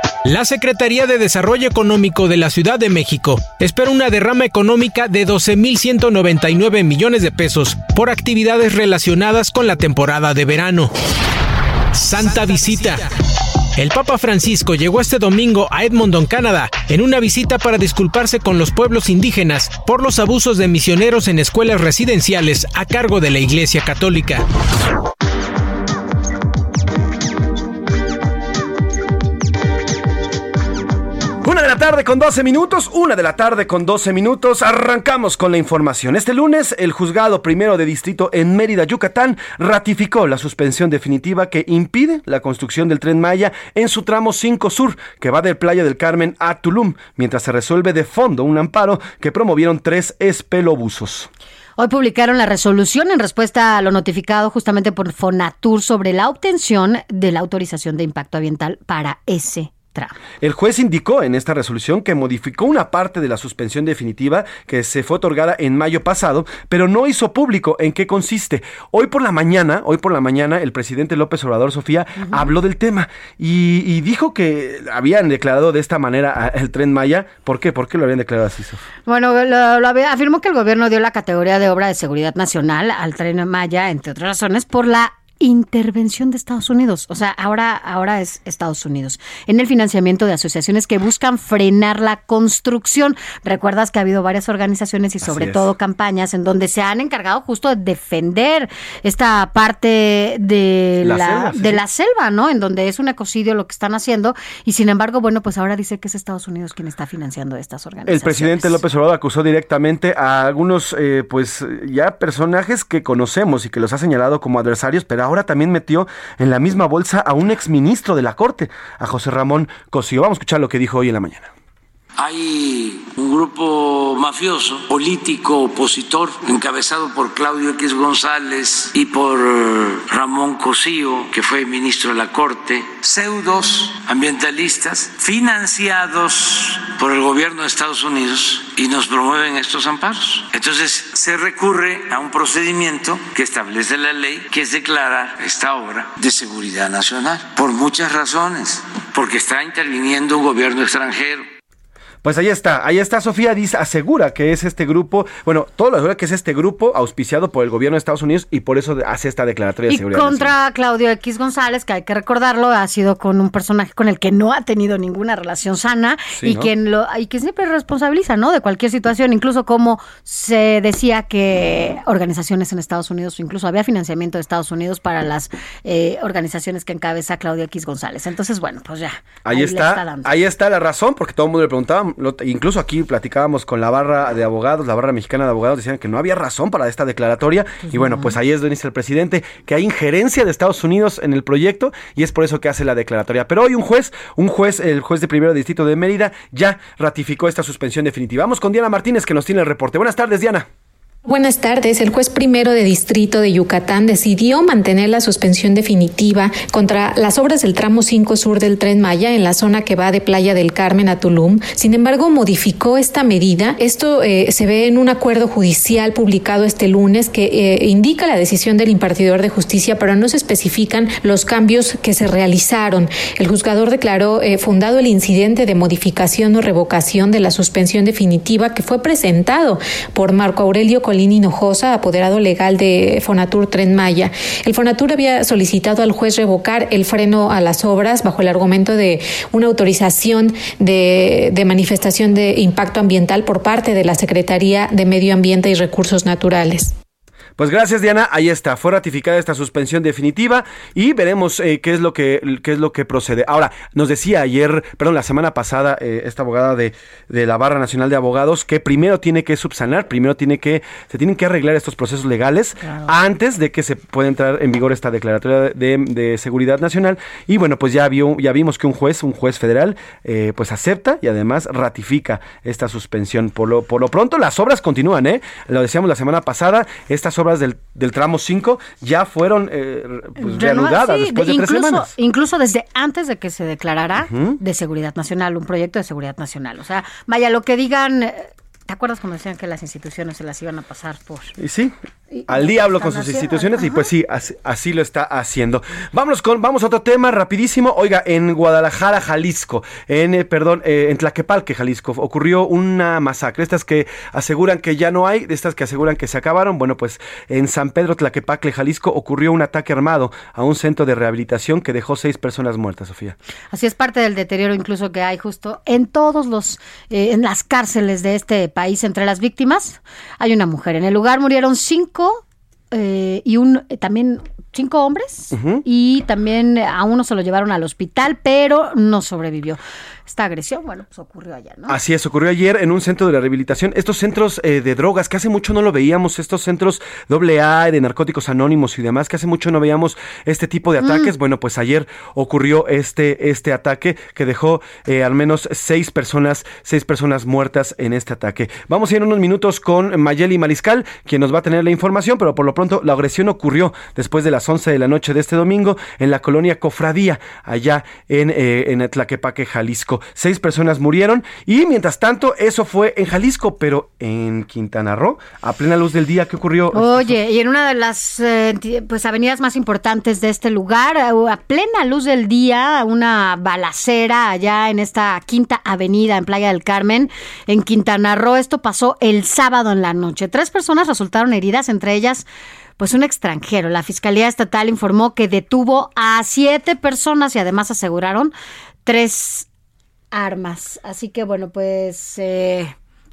La Secretaría de Desarrollo Económico de la Ciudad de México espera una derrama económica de 12.199 millones de pesos por actividades relacionadas con la temporada de verano. Santa Visita. El Papa Francisco llegó este domingo a Edmonton, Canadá, en una visita para disculparse con los pueblos indígenas por los abusos de misioneros en escuelas residenciales a cargo de la Iglesia Católica. Una de la tarde con 12 minutos, una de la tarde con 12 minutos, arrancamos con la información. Este lunes, el juzgado primero de distrito en Mérida, Yucatán, ratificó la suspensión definitiva que impide la construcción del tren Maya en su tramo 5 Sur, que va de Playa del Carmen a Tulum, mientras se resuelve de fondo un amparo que promovieron tres espelobusos. Hoy publicaron la resolución en respuesta a lo notificado justamente por Fonatur sobre la obtención de la autorización de impacto ambiental para ese El juez indicó en esta resolución que modificó una parte de la suspensión definitiva que se fue otorgada en mayo pasado, pero no hizo público en qué consiste. Hoy por la mañana, hoy por la mañana, el presidente López Obrador Sofía habló del tema y, y dijo que habían declarado de esta manera el tren Maya. ¿Por qué? ¿Por qué lo habían declarado así, Sofía? Bueno, lo, lo había- afirmó que el gobierno dio la categoría de obra de seguridad nacional al tren Maya, entre otras razones, por la intervención de Estados Unidos. O sea, ahora, ahora es Estados Unidos. En el financiamiento de asociaciones que buscan frenar la construcción. Recuerdas que ha habido varias organizaciones y sobre todo campañas en donde se han encargado justo de defender esta parte de La la, selva, sí, de la selva, ¿no? En donde es un ecocidio lo que están haciendo. Y sin embargo, bueno, pues ahora dice que es Estados Unidos quien está financiando estas organizaciones. El presidente López Obrador acusó directamente a algunos, eh, pues ya personajes que conocemos y que los ha señalado como adversarios, pero ahora también metió en la misma bolsa a un exministro de la Corte, a José Ramón Cosío. Vamos a escuchar lo que dijo hoy en la mañana. Hay un grupo mafioso, político, opositor, encabezado por Claudio X González y por Ramón Cosío, que fue ministro de la Corte, pseudos ambientalistas, financiados por el gobierno de Estados Unidos y nos promueven estos amparos. Entonces se recurre a un procedimiento que establece la ley, que es declarar esta obra de seguridad nacional, por muchas razones, porque está interviniendo un gobierno extranjero pues ahí está, ahí está Sofía dice, asegura que es este grupo, bueno, todo lo asegura que es este grupo auspiciado por el gobierno de Estados Unidos y por eso hace esta declaratoria de seguridad. Contra Claudio X González, que hay que recordarlo, ha sido con un personaje con el que no ha tenido ninguna relación sana y quien lo y que siempre responsabiliza, ¿no? De cualquier situación, incluso como se decía que organizaciones en Estados Unidos, incluso había financiamiento de Estados Unidos para las eh, organizaciones que encabeza Claudio X González. Entonces, bueno, pues ya. Ahí, está, ahí está la razón, porque todo el mundo le preguntaba incluso aquí platicábamos con la barra de abogados, la barra mexicana de abogados, decían que no había razón para esta declaratoria. Pues y bueno, pues ahí es donde dice el presidente que hay injerencia de Estados Unidos en el proyecto y es por eso que hace la declaratoria. Pero hoy un juez, un juez, el juez de primero distrito de Mérida, ya ratificó esta suspensión definitiva. Vamos con Diana Martínez que nos tiene el reporte. Buenas tardes, Diana. Buenas tardes. El juez primero de distrito de Yucatán decidió mantener la suspensión definitiva contra las obras del tramo 5 sur del tren Maya en la zona que va de Playa del Carmen a Tulum. Sin embargo, modificó esta medida. Esto eh, se ve en un acuerdo judicial publicado este lunes que eh, indica la decisión del impartidor de justicia, pero no se especifican los cambios que se realizaron. El juzgador declaró eh, fundado el incidente de modificación o revocación de la suspensión definitiva que fue presentado por Marco Aurelio Lini Hinojosa, apoderado legal de Fonatur Tren Maya. El Fonatur había solicitado al juez revocar el freno a las obras bajo el argumento de una autorización de manifestación de impacto ambiental por parte de la Secretaría de Medio Ambiente y Recursos Naturales. Pues gracias Diana, ahí está, fue ratificada esta suspensión definitiva y veremos eh, qué es lo que qué es lo que procede. Ahora, nos decía ayer, perdón, la semana pasada eh, esta abogada de, de, la Barra Nacional de Abogados que primero tiene que subsanar, primero tiene que se tienen que arreglar estos procesos legales antes de que se pueda entrar en vigor esta declaratoria de, de, seguridad nacional y bueno, pues ya vio ya vimos que un juez, un juez federal eh, pues acepta y además ratifica esta suspensión. Por lo por lo pronto las obras continúan, eh. Lo decíamos la semana pasada, estas obras del, del tramo 5 ya fueron eh, pues, reanudadas después de incluso, tres semanas. Incluso desde antes de que se declarara de seguridad nacional, un proyecto de seguridad nacional. O sea, vaya, lo que digan eh, ¿Te acuerdas cuando decían que las instituciones se las iban a pasar por... Y sí, al diablo con sus instituciones y pues sí, así, lo está haciendo. Vámonos con, vamos a otro tema rapidísimo. Oiga, en Guadalajara, Jalisco, en, eh, perdón, eh, en Tlaquepalque, Jalisco, ocurrió una masacre. Estas que aseguran que ya no hay, de estas que aseguran que se acabaron. Bueno, pues en San Pedro, Tlaquepacle, Jalisco, ocurrió un ataque armado a un centro de rehabilitación que dejó seis personas muertas, Sofía. Así es parte del deterioro incluso que hay justo en todos los, eh, en las cárceles de este país entre las víctimas hay una mujer. En el lugar murieron cinco eh, y un también cinco hombres y también a uno se lo llevaron al hospital, pero no sobrevivió esta agresión, bueno, pues ocurrió ayer, ¿no? Así es, ocurrió ayer en un centro de la rehabilitación. Estos centros eh, de drogas, que hace mucho no lo veíamos, estos centros AA de narcóticos anónimos y demás, que hace mucho no veíamos este tipo de mm. ataques. Bueno, pues ayer ocurrió este, este ataque que dejó eh, al menos seis personas, seis personas muertas en este ataque. Vamos a ir en unos minutos con Mayeli Mariscal, quien nos va a tener la información, pero por lo pronto la agresión ocurrió después de las 11 de la noche de este domingo en la colonia Cofradía, allá en, eh, en Tlaquepaque, Jalisco. Seis personas murieron y mientras tanto eso fue en Jalisco, pero en Quintana Roo, a plena luz del día, ¿qué ocurrió? Oye, y en una de las eh, pues avenidas más importantes de este lugar, a plena luz del día, una balacera allá en esta quinta avenida en Playa del Carmen, en Quintana Roo. Esto pasó el sábado en la noche. Tres personas resultaron heridas, entre ellas pues un extranjero. La Fiscalía Estatal informó que detuvo a siete personas y además aseguraron tres armas. Así que bueno, pues... Eh,